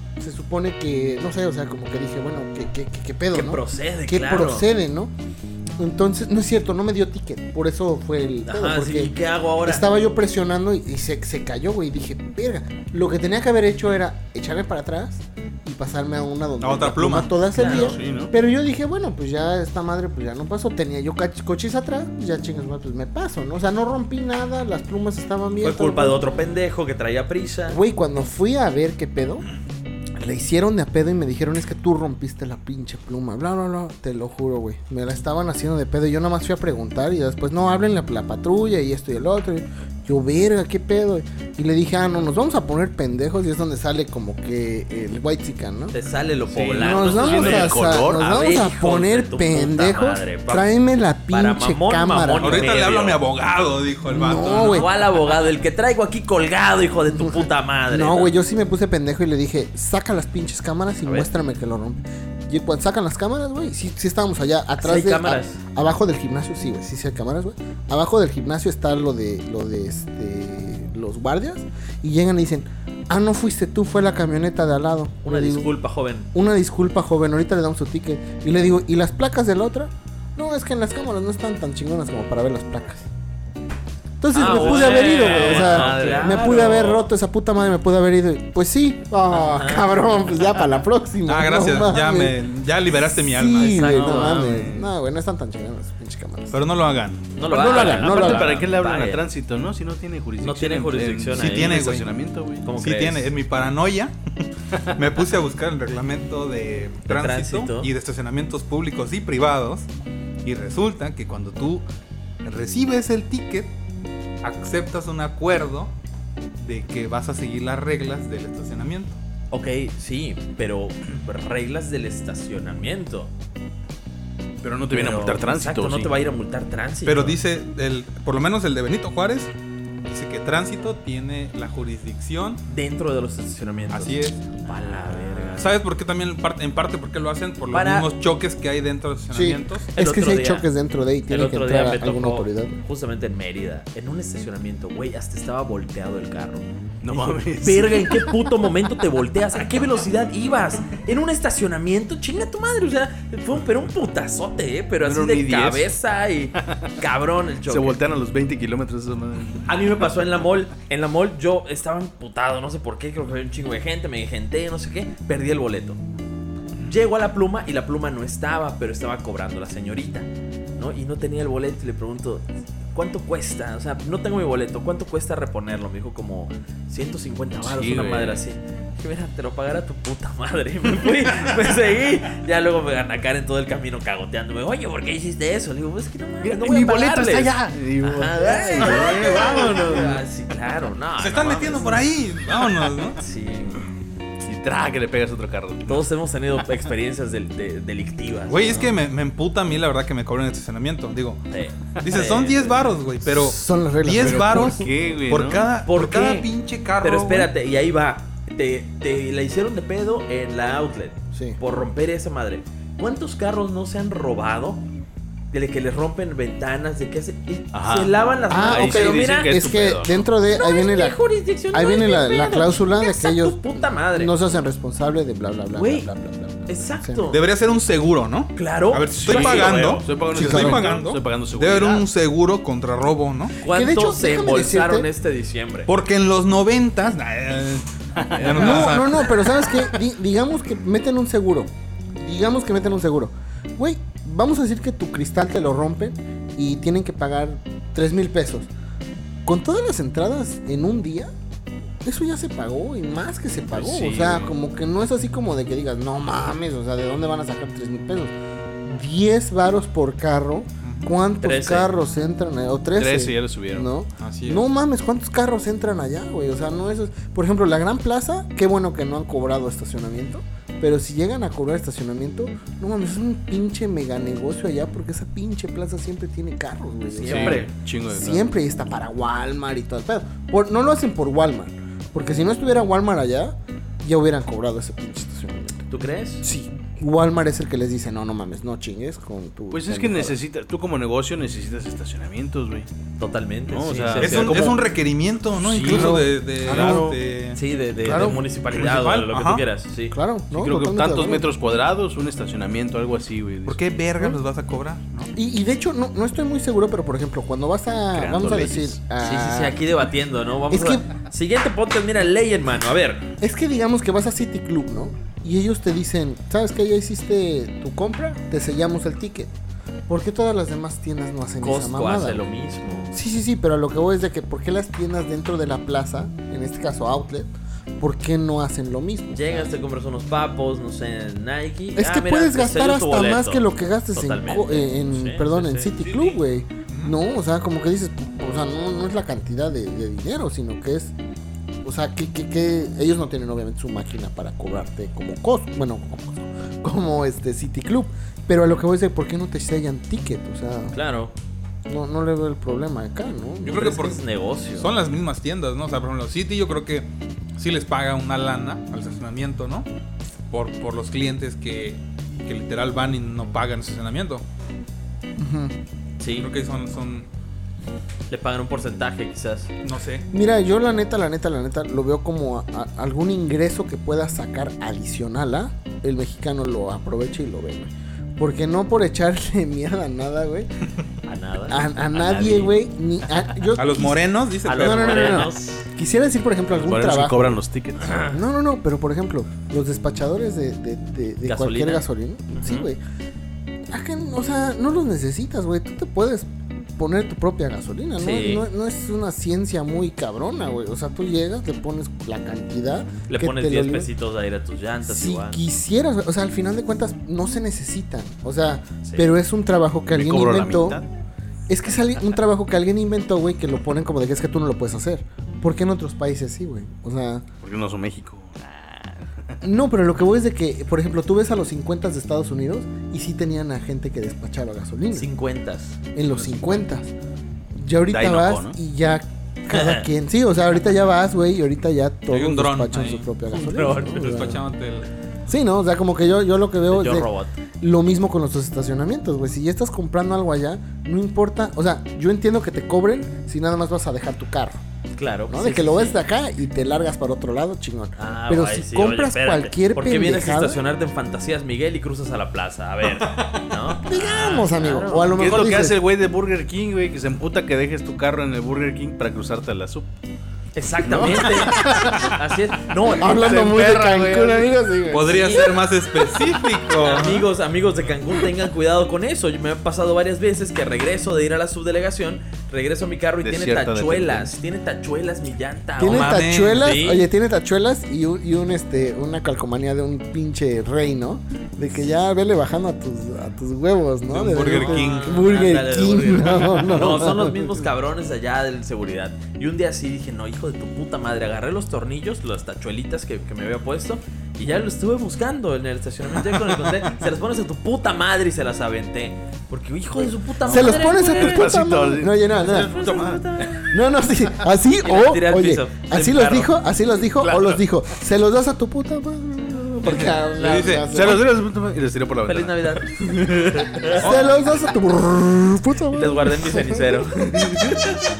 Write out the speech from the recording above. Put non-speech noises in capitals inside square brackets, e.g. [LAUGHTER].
se supone que, no sé, o sea, como que dije, bueno, ¿qué, qué, qué, qué pedo? Que ¿no? procede, ¿Qué claro. procede, no? Entonces, no es cierto, no me dio ticket. Por eso fue el pedo. Ajá, sí, porque ¿y qué hago ahora? estaba yo presionando y, y se, se cayó, güey. Y dije, verga, lo que tenía que haber hecho era echarme para atrás y pasarme a una donde A otra la pluma, pluma. toda Claro, servía. sí, ¿no? Pero yo dije, bueno, pues ya esta madre, pues ya no pasó. Tenía yo cach- coches atrás, pues ya chingas, pues me paso, ¿no? O sea, no rompí nada, las plumas estaban bien. Fue todo culpa de bien. otro pendejo que traía prisa. Güey, cuando fui a ver qué pedo, le hicieron de a pedo y me dijeron es que tú rompiste la pinche pluma. Bla, bla, bla. Te lo juro, güey. Me la estaban haciendo de pedo. y Yo nada más fui a preguntar y después, no, hablen la, la patrulla y esto y el otro. Y yo, verga, qué pedo. Y le dije, ah, no, nos vamos a poner pendejos y es donde sale como que el white chican, ¿no? Te sale lo poblano. pues, Nos vamos, sale a, el color. nos A vamos ver, a hijos de tu poner puta pendejos. madre, pa- Tráeme la para pinche mamón, cámara. mamón, Ahorita le medio. hablo a mi abogado, dijo el vato. No, güey. ¿Cuál abogado? El que traigo aquí colgado, hijo de tu puta madre. No, güey, yo sí me puse pendejo y le dije, saca las pinches cámaras y A ver. muéstrame que lo rompe. Y cuando sacan las cámaras, güey, sí, sí estábamos allá atrás hay de a- cámaras. abajo del gimnasio, sí, güey, sí, sí hay cámaras, güey. Abajo del gimnasio está lo de lo de este los guardias y llegan y dicen, Ah, no fuiste tú, fue la camioneta de al lado. Una Le digo, disculpa, joven. Una disculpa, joven, ahorita le damos su ticket. Y le digo, ¿y las placas de la otra? No, es que en las cámaras no están tan chingonas como para ver las placas. Entonces Ah, me pude bueno, haber ido, güey. O sea, madre. me pude haber Claro. roto esa puta madre, me pude haber ido. Y, Pues sí, oh, cabrón, pues ya para la próxima. Ah, gracias. no ya, mames. me, ya liberaste mi alma. Sí, güey, Exacto. ah, no No mames. mames. No, güey, no están tan chingonas las pinches cámaras. Pero no lo hagan. No lo No lo hagan, hagan. no lo aparte, Aparte, hagan. ¿para qué le hablan a Vayan. tránsito, no? Si no tiene jurisdicción. No tiene en- en- jurisdicción Sí ahí. tiene, güey. estacionamiento, güey. ¿Cómo Sí crees? tiene. En [LAUGHS] mi paranoia me puse a buscar el reglamento de tránsito, tránsito. y de estacionamientos públicos y privados. Y resulta que cuando tú recibes el ticket, aceptas un acuerdo de que vas a seguir las reglas del estacionamiento. Ok, sí, pero reglas del estacionamiento. Pero no te viene a Pero- multar tránsito. Exacto, no sí. te va a ir a multar tránsito. Pero dice, el, por lo menos el de Benito Juárez, dice que tránsito tiene la jurisdicción. Dentro de los estacionamientos. Así es. Pa' la verga. ¿Sabes por qué también, en parte, en parte por qué lo hacen? Por los Para- mismos choques que hay dentro de los Sí, estacionamientos. es El que si otro hay día- choques dentro de ahí, El tiene que otro día entrar me alguna tocó autoridad. justamente en Mérida, en un estacionamiento, güey, hasta estaba volteado el carro. No Dije, mames. Verga, ¿en qué puto momento te volteas? ¿A qué velocidad ibas? ¿En un estacionamiento? Chinga tu madre, o sea, fue un, pero un putazote, ¿eh? Pero así Pero ni de 10. cabeza y cabrón el choque. Se voltean a los 20 kilómetros. eso, madre. A mí me pasó en la mall. En la mall yo estaba emputado, no sé por qué, creo que había un chingo de gente, me gente, no sé qué. Perdí el boleto. Llego a la pluma y la pluma no estaba, pero estaba cobrando la señorita, ¿no? Y no tenía el boleto y le pregunto, ¿cuánto cuesta? O sea, no tengo mi boleto, ¿cuánto cuesta reponerlo? Me dijo como 150 baros, Sí, una güey. madre así. Dije, mira, te lo pagará tu puta madre. [LAUGHS] Me fui, me seguí. Ya luego me gané cara en todo el camino cagoteándome. Oye, ¿por qué hiciste eso? Le digo, pues es que no mames, no voy a mi boleto está pagarles". allá. Y, Ajá, ay, ay, güey, Ah, sí, claro, no. Se están no metiendo por mames. ahí. Vámonos, ¿no? Sí. Y tra, que le pegas otro carro. Todos hemos tenido experiencias del- de- delictivas. Güey, es ¿no? que me, me emputa a mí la verdad que me cobren estacionamiento. Digo, Sí. dice, Sí, son sí. 10 varos, güey, pero Son las reglas. 10 pero varos ¿por qué, güey, por no? cada ¿Por por, qué? cada pinche carro. Pero espérate, y ahí va. Te, te la hicieron de pedo en la outlet. Sí. Por romper esa madre. ¿Cuántos carros no se han robado? De que les rompen ventanas, de que se, y Ajá. se lavan las Ah, manos. ok, pero sí, mira, dicen que Es tu que pedo, ¿no? dentro de. Ahí viene la. jurisdicción. Ahí no viene es mi la, la pedo. cláusula de Ves que a tu ellos puta madre. no se hacen responsables de bla, bla, bla. Güey, bla, bla, bla, bla, bla. Exacto. Debería ser un seguro, ¿no? Claro. A ver, si estoy Sí, pagando, veo. Estoy pagando si seguro. estoy pagando, Estoy pagando debe haber seguridad. un seguro contra robo, ¿no? ¿Cuánto Que de hecho, se déjame embolsaron decirte- este diciembre? Porque en los 90 no, [LAUGHS] No, no, no, pero ¿sabes qué? Di- digamos que meten un seguro. Digamos que meten un seguro. Güey, vamos a decir que tu cristal te lo rompen y tienen que pagar 3 mil pesos. Con todas las entradas en un día, eso ya se pagó y más que se pagó. Pues sí, o sea, güey. como que no es así como de que digas, no mames, o sea, ¿de dónde van a sacar 3 mil pesos? 10 varos por carro. ¿Cuántos Trece. carros entran? eh? O 13. 13 ya lo subieron. ¿No? Así es. No mames, ¿cuántos carros entran allá, güey? O sea, no eso es... Por ejemplo, la Gran Plaza, qué bueno que no han cobrado estacionamiento. Pero si llegan a cobrar estacionamiento, no mames, es un pinche mega negocio allá porque esa pinche plaza siempre tiene carros, güey. Sí, Siempre. güey, chingo de carro. Siempre y está para Walmart y todo el pedo. Por- no lo hacen por Walmart. Porque si no estuviera Walmart allá, ya hubieran cobrado ese pinche estacionamiento. ¿Tú crees? Sí. Walmart es el que les dice, no, no mames, no chingues con tu... Pues es que pendejada". necesitas, tú como negocio necesitas estacionamientos, güey. Totalmente. No, o sí, sea, sí, Es sí, un, como- es un requerimiento, ¿no? Sí, Incluso ¿no? de, de- este, Claro. de- Sí, de, de, Claro. de municipalidad Municipal, o lo que ajá. tú quieras. Sí. Claro, Sí, ¿no? creo que Totalmente de tantos acuerdo. metros cuadrados, un estacionamiento, algo así, güey. ¿Por qué verga los vas a cobrar? no? Y, y de hecho, no, no estoy muy seguro, pero por ejemplo, cuando vas a. Creando vamos a leyes. decir. a- Sí, sí, sí, aquí debatiendo, ¿no? Vamos Es que- a... Siguiente podcast, mira, ley, hermano. A ver. Es que digamos que vas a City Club, ¿no? Y ellos te dicen, ¿sabes qué? Ya hiciste tu compra, te sellamos el ticket. ¿Por qué todas las demás tiendas no hacen esa Costco mamada? hace lo mismo. Sí, sí, sí, pero a lo que voy es de que, ¿por qué las tiendas dentro de la plaza, en este caso outlet, ¿por qué no hacen lo mismo? Llegas, te compras unos papos, no sé, en Nike. Es Ah, que mira, puedes te gastar sello tu hasta más boleto. que lo que gastes en, Totalmente. co- eh, en- Sí, perdón, sí, en sí. City Club, güey. No, o sea, como que dices, o sea, no, no es la cantidad de, de dinero, sino que es, o sea, que, que, que ellos no tienen obviamente su máquina para cobrarte como costo, bueno, como, Costco, [LAUGHS] como este City Club. Pero a lo que voy a decir, ¿por qué no te sellan ticket? O sea, Claro. no, no le veo el problema acá, Yo ¿no? creo Pero que es por- es negocio. Son las mismas tiendas, ¿no? O sea, por ejemplo, City yo creo que sí les paga una lana al estacionamiento, ¿no? Por, por los clientes que, que literal van y no pagan estacionamiento. Ujú. Sí. Creo que son, son Le pagan un porcentaje, quizás. No sé. Mira, yo la neta, la neta, la neta, lo veo como a- a- algún ingreso que pueda sacar adicional a el mexicano lo aprovecha y lo ve, güey. Porque no por echarle [LAUGHS] mierda a nada, güey. A nada. A, a nadie, güey. ni A, yo A los quis- morenos, dice. A pero- los No, no, no, no, no. morenos. Quisiera decir, por ejemplo, algún Por eso que trabajo. cobran los tickets. No, no, no, pero por ejemplo, los despachadores de, de- de- de Gasolina. cualquier gasolina, sí, Ujú. güey. Hagan- O sea, no los necesitas, güey. Tú te puedes poner tu propia gasolina, ¿no? Sí. No, no es una ciencia muy cabrona, güey. O sea, tú llegas, te pones la cantidad. Le que te pones lo 10 libra- pesitos de aire a tus llantas, Si igual. quisieras, güey, o sea, al final de cuentas no se necesitan. O sea, Sí. pero es un trabajo que Me alguien cobro la inventó. mitad. Es que es alguien- un trabajo que alguien inventó, güey, que lo ponen como de que es que tú no lo puedes hacer. ¿Por qué en otros países sí, güey? O sea, Porque no son México. no, pero lo que voy es de que, por ejemplo, tú ves a los 50 de Estados Unidos y sí tenían a gente que despachaba gasolina. 50. En los 50. Ya ahorita Dinoco, vas ¿no? y ya [LAUGHS] cada quien. Sí, o sea, ahorita ya vas, güey, y ahorita ya todos Hay un dron despachan ahí. su propia Un gasolina. dron, [LAUGHS] ¿no? un O sea, Despachándote el- sí, no, o sea, como que yo, yo lo que veo es Yo de- robot. lo mismo con los estacionamientos, güey. Si ya estás comprando algo allá, no importa. O sea, yo entiendo que te cobren si nada más vas a dejar tu carro, Claro. ¿no? sí, de que sí, lo sí. ves de acá y te largas para otro lado, chingón. Ah, Pero guay, si sí, oye, compras espérate, cualquier ¿Por qué vienes a pendejada- estacionarte en Fantasías Miguel y cruzas a la plaza? A [LAUGHS] ver, ¿no? Digamos, amigo. claro. O a lo ¿Qué es mejor lo que dices, hace el güey de Burger King, güey? Que se emputa que dejes tu carro en el Burger King para cruzarte a la sub. Exactamente. Así es. No, hablando muy de Cancún, amigos, sí, güey. Podría Sí. ser más específico. Amigos, amigos de Cancún, tengan cuidado con eso. Yo- Me ha pasado varias veces que regreso de ir a la subdelegación, regreso a mi carro y De tiene cierta tachuelas. Tiene tachuelas mi llanta. Tiene No Omar. mames, tachuelas, sí. oye, tiene tachuelas y un, y un, este una calcomanía de un pinche rey, ¿no? De que ya vele bajando a tus a tus huevos, ¿no? [LAUGHS] De un De- Burger de- King. Burger Ándale, de King. Burger King. [LAUGHS] No, no, No, son los mismos cabrones de allá de seguridad. Y un día sí dije, no, hijo de tu puta madre, agarré los tornillos, las tachuelitas que, que me había puesto y ya lo estuve buscando en el estacionamiento. Ya cuando encontré, se las pones a tu puta madre y se las aventé. Porque hijo de su puta madre. Se los pones a güey. tu puta Despacito, madre. así. No, ya no, no. Se los pones a tu puta madre. [LAUGHS] No, no, sí. Así Y la o. tiré al Oye, piso. así Del los carro. dijo, así los dijo, o los dijo. Se los das a tu puta madre. Porque Le dice, Se los dio a su puta- y les tiró por la Feliz ventana. Navidad. Se los das a tu [LAUGHS] puta Y les madre. guardé en mi cenicero.